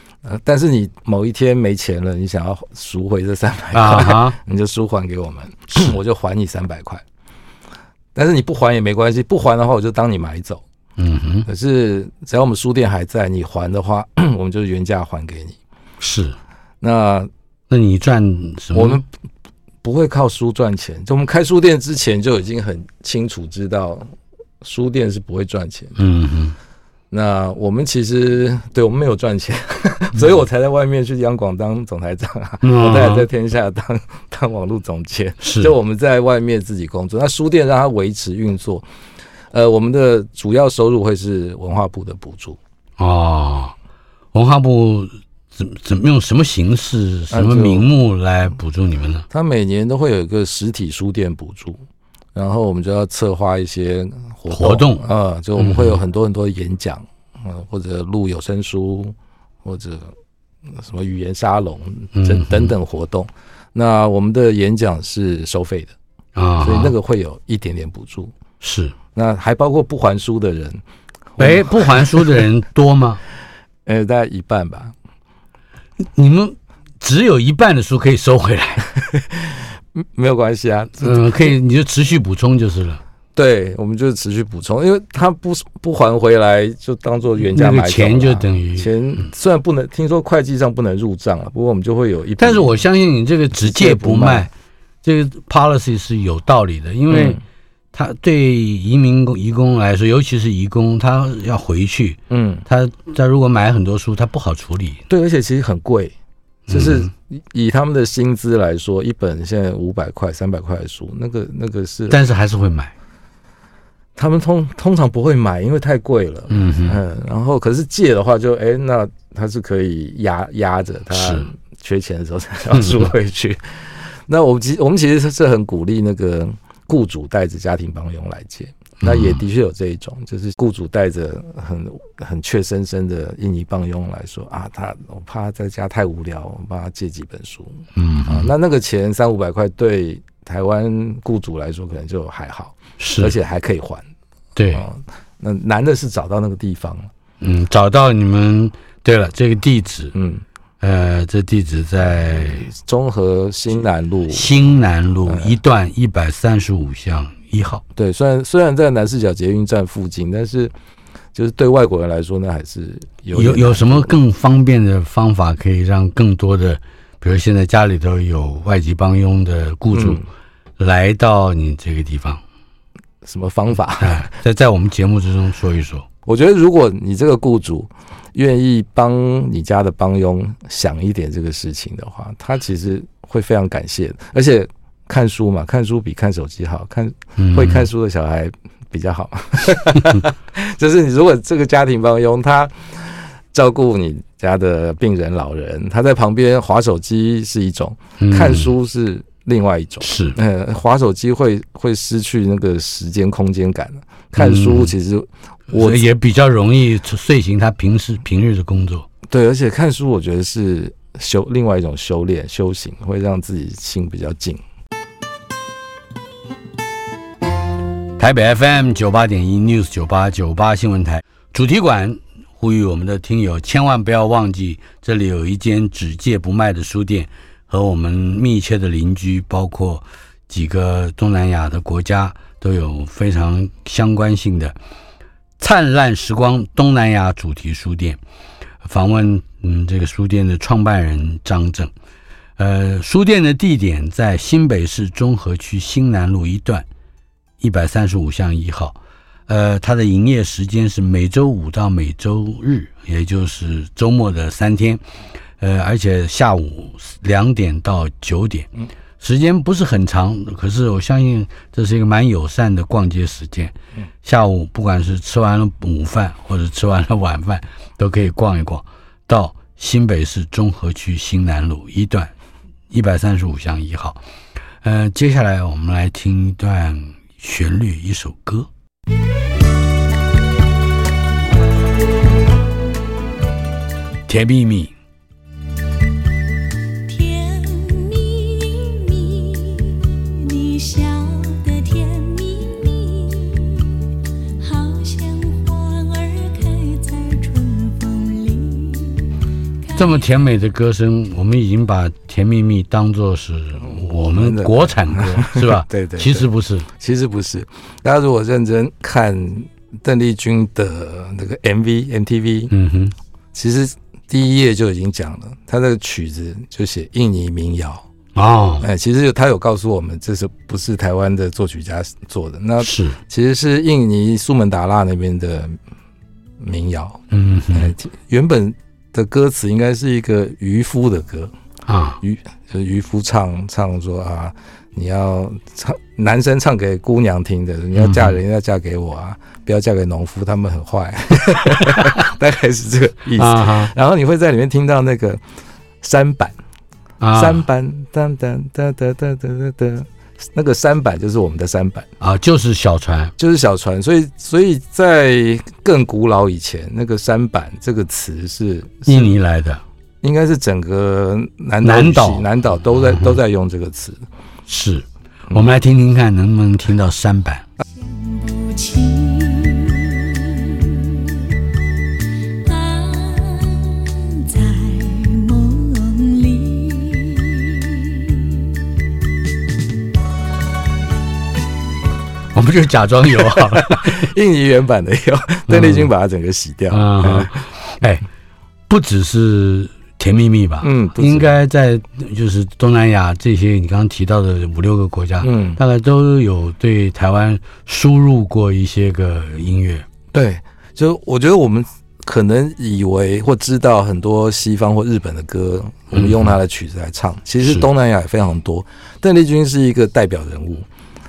呃，但是你某一天没钱了，你想要赎回这三百啊块，哈， 你就书还给我们，我就还你三百块。但是你不还也没关系，不还的话我就当你买走。嗯哼，可是只要我们书店还在，你还的话，我们就原价还给你。是。那那你赚什么呢？我们不会靠书赚钱，就我们开书店之前就已经很清楚知道书店是不会赚钱。嗯哼，那我们其实对我们没有赚钱， 所以我才在外面去央广当总台长啊，嗯我在在天下当当网络总监。是就我们在外面自己工作，那书店让它维持运作。呃，我们的主要收入会是文化部的补助。哦，文化部怎怎么用什么形式、什么啊就名目来补助你们呢？他每年都会有一个实体书店补助，然后我们就要策划一些活动活动啊、就我们会有很多很多演讲，嗯、或者录有声书，或者什么语言沙龙等嗯等等活动。那我们的演讲是收费的，啊，所以那个会有一点点补助。是，那还包括不还书的人，哎，不还书的人多吗？ 呃，大概一半吧。你们只有一半的书可以收回来，嗯没有关系啊，嗯，可以，你就持续补充就是了。对，我们就持续补充，因为他不不还回来，就当做原价那个买走钱啦就等于嗯钱，虽然不能听说会计上不能入账了，不过我们就会有一笔。但是我相信你这个只借不卖卖，这个 policy 是有道理的，因为嗯他对移民工、移工来说，尤其是移工，他要回去，嗯，他他如果买很多书，他不好处理。对，而且其实很贵，就是嗯以以他们的薪资来说，一本现在五百块、三百块的书，那个那个是，但是还是会买。他们通通常不会买，因为太贵了。嗯哼，嗯，然后可是借的话就，哎，那他是可以压压着他是嗯缺钱的时候才要赎回去。 那我们其我们其实是很鼓励那个雇主带着家庭帮佣来借，那嗯也的确有这一种，就是雇主带着很很怯生生的印尼帮佣来说啊，他我怕他在家太无聊，我帮他借几本书嗯啊。那那个钱三五百块对台湾雇主来说可能就还好，是，而且还可以还对，啊。那难的是找到那个地方，嗯，找到你们。对了，这个地址，嗯。呃，这地址在中和新南路，新南路嗯一段一百三十五巷一号。对，虽然虽然在南势角捷运站附近，但是就是对外国人来说，那还是有有点有难嗯什么更方便的方法可以让更多的，比如现在家里头有外籍帮佣的雇主嗯来到你这个地方，什么方法？啊，在在我们节目之中说一说。我觉得如果你这个雇主愿意帮你家的帮佣想一点这个事情的话，他其实会非常感谢的。而且看书嘛，看书比看手机好，看嗯，会看书的小孩比较好嘛。 就是你如果这个家庭帮佣他照顾你家的病人、老人，他在旁边划手机是一种，嗯看书是另外一种。是呃，划手机会会失去那个时间空间感，看书其实我所以嗯也比较容易遂行他平时平日的工作。对，而且看书我觉得是修另外一种修炼、修行，会让自己心比较静。台北 FM 九八点一 News 九八九八新闻台主题馆呼吁我们的听友千万不要忘记，这里有一间只借不卖的书店，和我们密切的邻居，包括几个东南亚的国家都有非常相关性的灿烂时光东南亚主题书店。访问嗯这个书店的创办人张正，呃，书店的地点在新北市中和区新南路一段。一百三十五巷一号。呃，它的营业时间是每周五到每周日，也就是周末的三天。呃，而且下午两点到九点。时间不是很长，可是我相信这是一个蛮友善的逛街时间。下午不管是吃完了午饭或者吃完了晚饭，都可以逛一逛，到新北市中和区新南路一段一百三十五巷一号。呃，接下来我们来听一段旋律，一首歌。甜蜜蜜，甜蜜蜜，你笑得甜蜜蜜，好像花儿开在春风里。这么甜美的歌声，我们已经把《甜蜜蜜》当做是我们国产歌，是吧？嗯 对对对其实不是，其实不是，大家如果认真看邓丽君的那个 MV、MTV，嗯哼，其实第一页就已经讲了，她的曲子就写印尼民谣。哦，哎，其实他有告诉我们，这是不是台湾的作曲家做的？那是，其实是印尼苏门答腊那边的民谣。嗯哎哼，其原本的歌词应该是一个渔夫的歌，啊，就是渔夫唱唱说啊，你要唱男生唱给姑娘听的，你要嫁人要嫁给我啊，嗯不要嫁给农夫，他们 很坏，大概是这个意思。啊哈然后你会在里面听到那个三板，啊，三板当当当当当当当，那个三板就是我们的三板，啊，就是小船，就是小船。所以，所以在更古老以前，那个三板这个词是是印尼来的，应该是整个南岛南语系岛南岛都在嗯都在用这个词。是。我们来听听看，能不能听到三版？不起，啊，在梦里。我们就假装有啊 好了。印尼原版的有，邓丽君把它整个洗掉。啊哈， 哎，不只是甜蜜蜜吧？嗯，不止应该在就是东南亚这些你刚刚提到的五六个国家，嗯大概都有对台湾输入过一些个音乐。对，就我觉得我们可能以为或知道很多西方或日本的歌，我们用它的曲子来唱，其实是东南亚也非常多。邓丽君是一个代表人物，